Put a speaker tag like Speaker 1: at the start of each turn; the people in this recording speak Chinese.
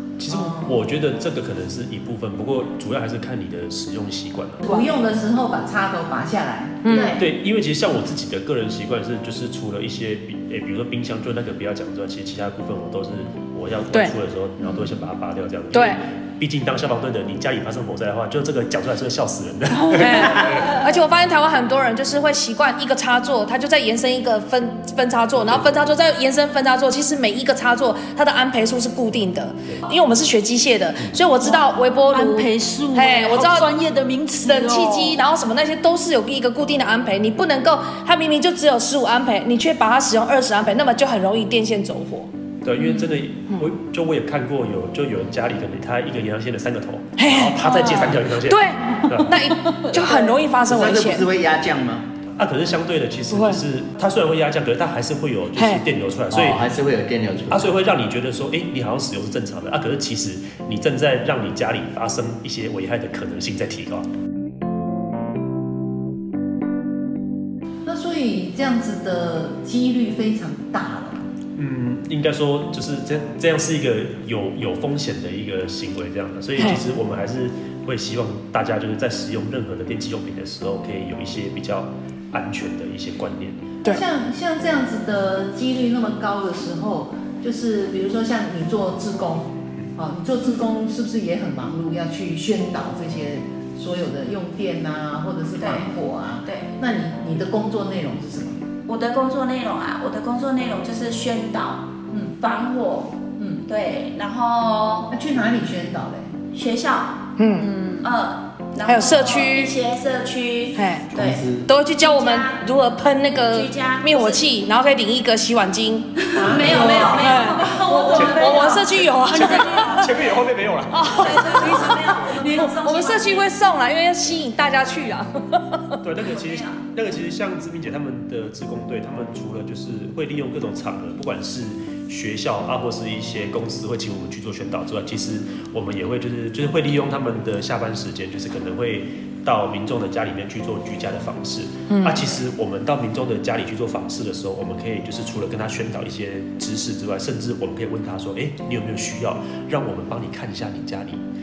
Speaker 1: 其实
Speaker 2: 哦
Speaker 1: 我觉得这个可能是一部分，不过主要还是看你的使用习惯了。
Speaker 3: 不用的时候把插头拔下来。
Speaker 2: 嗯
Speaker 3: 对。
Speaker 1: 对，因为其实像我自己的个人习惯是，就是除了一些比诶、比如说冰箱就那个不要讲之外，其实其他部分我都是我要
Speaker 2: 对
Speaker 1: 外出的时候，然后都会先把它拔掉这样子。
Speaker 2: 对，
Speaker 1: 毕竟当消防队的，你家里发生火灾的话，就这个讲出来是会笑死 人的。
Speaker 2: 而且我发现台湾很多人就是会习惯一个插座，它就再延伸一个分分插座，然后分插座再延伸分插座。其实每一个插座它的安培数是固定的，因为我们是学机械的，所以我知道微波
Speaker 4: 哦安
Speaker 2: 炉、
Speaker 4: 培数、
Speaker 2: 嘿
Speaker 4: 哎，
Speaker 2: 我知
Speaker 4: 好
Speaker 2: 道
Speaker 4: 专业的名词、
Speaker 2: 冷气机，，然后什么那些都是有一个固定的安培，你不能够它明明就只有十五安培，你却把它使用二十安培，那么就很容易电线走火。
Speaker 1: 对，因为真的，
Speaker 2: 嗯
Speaker 1: 我就我也看过有，就有人家里可能他一个延长线的三个头，然后他再接三条延长线，
Speaker 2: 对
Speaker 1: 对，
Speaker 2: 那一就很容易发生 危
Speaker 5: 那这不
Speaker 2: 险
Speaker 5: 是。会压降吗？
Speaker 1: 啊，可是相对的，其实
Speaker 2: 不会
Speaker 1: 就是它虽然会压降，可是它还是会有就是
Speaker 2: 嘿
Speaker 1: 电流出来，所以
Speaker 5: 哦还是会有电流出
Speaker 1: 啊，
Speaker 5: 来。
Speaker 1: 所以会让你觉得说，哎、你好像使用是正常的啊，可是其实你正在让你家里发生一些危害的可能性在提高。
Speaker 3: 那所以这样子的几率非常大了。
Speaker 1: 嗯，应该说就是这这样是一个有有风险的一个行为这样的，所以
Speaker 2: 嘿
Speaker 1: 其实我们还是会希望大家就是在使用任何的电器用品的时候，可以有一些比较安全的一些观念。
Speaker 2: 对
Speaker 3: 像像这样子的几率那么高的时候，就是比如说像你做志工，哦，你做志工是不是也很忙碌，要去宣导这些所有的用电啊，或者是防火啊？
Speaker 6: 对，
Speaker 3: 那你你的工作内容是什么？
Speaker 6: 我的工作内容啊，我的工作内容就是宣导
Speaker 3: 嗯
Speaker 6: 防火，
Speaker 3: 嗯，
Speaker 6: 对，然后
Speaker 3: 那啊去哪里宣导嘞？
Speaker 6: 学校，
Speaker 2: 嗯，
Speaker 6: 嗯，呃，然后
Speaker 2: 还有社区
Speaker 6: 一些社区，
Speaker 2: 哎，
Speaker 6: 对，
Speaker 2: 都会去教我们如何喷那个
Speaker 6: 居家
Speaker 2: 灭火器，然后可以领一个洗碗巾。
Speaker 6: 没有没
Speaker 3: 哦
Speaker 6: 有没有，
Speaker 4: 嗯
Speaker 6: 我怎么没有
Speaker 2: 我我们社区 有啊，
Speaker 1: 前面有，后面没有了。
Speaker 6: 对没有没有，没有
Speaker 2: 我们社区会送啦，因为要吸引大家去啊。
Speaker 1: 对，啊那个其实那个其实像志明姐他们的志工队，他们除了就是会利用各种场合，不管是学校啊，或是一些公司会请我们去做宣导之外，其实我们也会就是就是会利用他们的下班时间，就是可能会到民众的家里面去做居家的访视。嗯，啊，其实我们到民众的家里去做访视的时候，我们可以就是除了跟他宣导一些知识之外，甚至我们可以问他说，哎、你有没有需要，让我们帮你看一下你家里